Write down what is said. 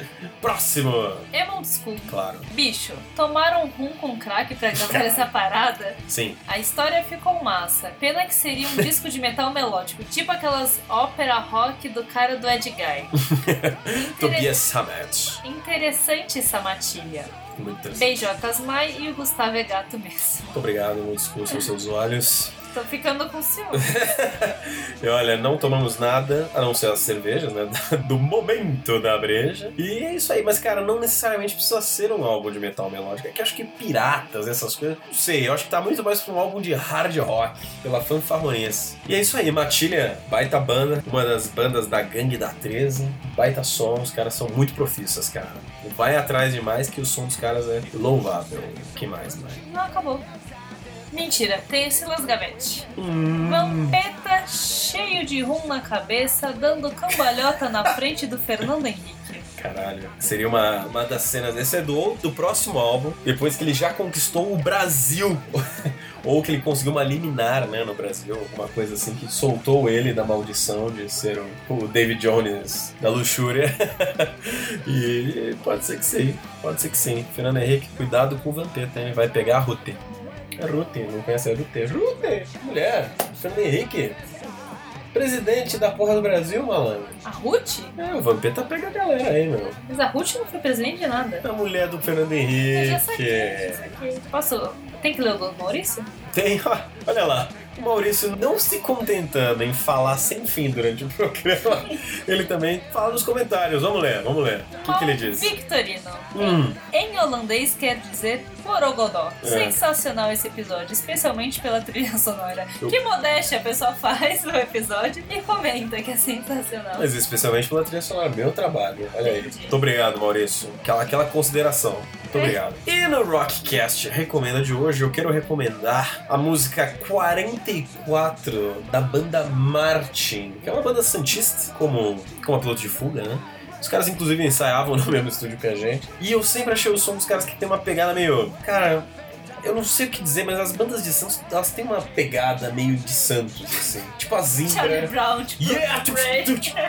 Próximo! Emon É desculpa. Claro. Bicho, tomaram um rum com crack pra gravar essa parada? Sim. A história ficou massa. Pena que seria um disco de metal melódico, tipo aquelas ópera rock do cara do Ed Guy. Tobias Sammet. Interessante essa matilha. Muito interessante. Beijotas Mai e o Gustavo é gato mesmo. Muito obrigado, muito discurso aos seus olhos. Tô ficando com ciúme. E olha, não tomamos nada, a não ser as cervejas, né? Do momento da breja. E é isso aí, mas cara, não necessariamente precisa ser um álbum de metal melódico. É que eu acho que piratas, essas coisas, não sei, eu acho que tá muito mais pra um álbum de hard rock, pela fanfarronense. E é isso aí, Matilha, baita banda, uma das bandas da Gangue da 13, baita som, os caras são muito profissas, cara. Vai atrás demais que o som dos caras é louvável. que mais, mano? Não, acabou. Mentira, tem esse Gavete. Hum, Vampeta cheio de rum na cabeça, dando cambalhota na frente do Fernando Henrique. Caralho. Seria uma, uma das cenas. Esse é do, do próximo álbum, depois que ele já conquistou o Brasil. Ou que ele conseguiu uma liminar, né, no Brasil. Alguma coisa assim que soltou ele da maldição de ser um, o, o David Jones da luxúria. e pode ser que sim. Pode ser que sim. Fernando Henrique, cuidado com o Vampeta, hein? Vai pegar a Rutê. É Rutê, não conhece a Rutê? Rutê! Mulher! Fernando Henrique! Presidente da porra do Brasil, malandro. A Ruth? É, o Vampeta pega a galera aí, meu. Mas a Ruth não foi presente de nada. A mulher do Fernando Eu já Henrique. saquei, já saquei. Posso. Tem que ler o do Maurício? Tem, ó, olha lá. O Maurício não se contentando em falar sem fim durante o programa, ele também fala nos comentários. Vamos ler, vamos ler. O que, que ele diz? Victorino. Hum. Em holandês quer dizer porogodó. É. Sensacional esse episódio, especialmente pela trilha sonora. Eu- Que modéstia a pessoa faz no episódio e comenta que é sensacional. Mas especialmente pela trilha sonora, meu trabalho. Olha aí. Muito obrigado, Maurício. Aquela, aquela consideração. Muito obrigado. E no Rockcast Recomenda de hoje, eu quero recomendar a música 44 da banda Martin, que é uma banda santista, como, como a piloto de fuga, né? Os caras, inclusive, ensaiavam no mesmo estúdio que a gente. E eu sempre achei o som dos caras que tem uma pegada meio. Cara, eu não sei o que dizer, mas as bandas de Santos, elas têm uma pegada meio de Santos, assim. Tipo a Charlie Zimbra. Brown, tipo, Yeah, tu- Ray. tu- tu-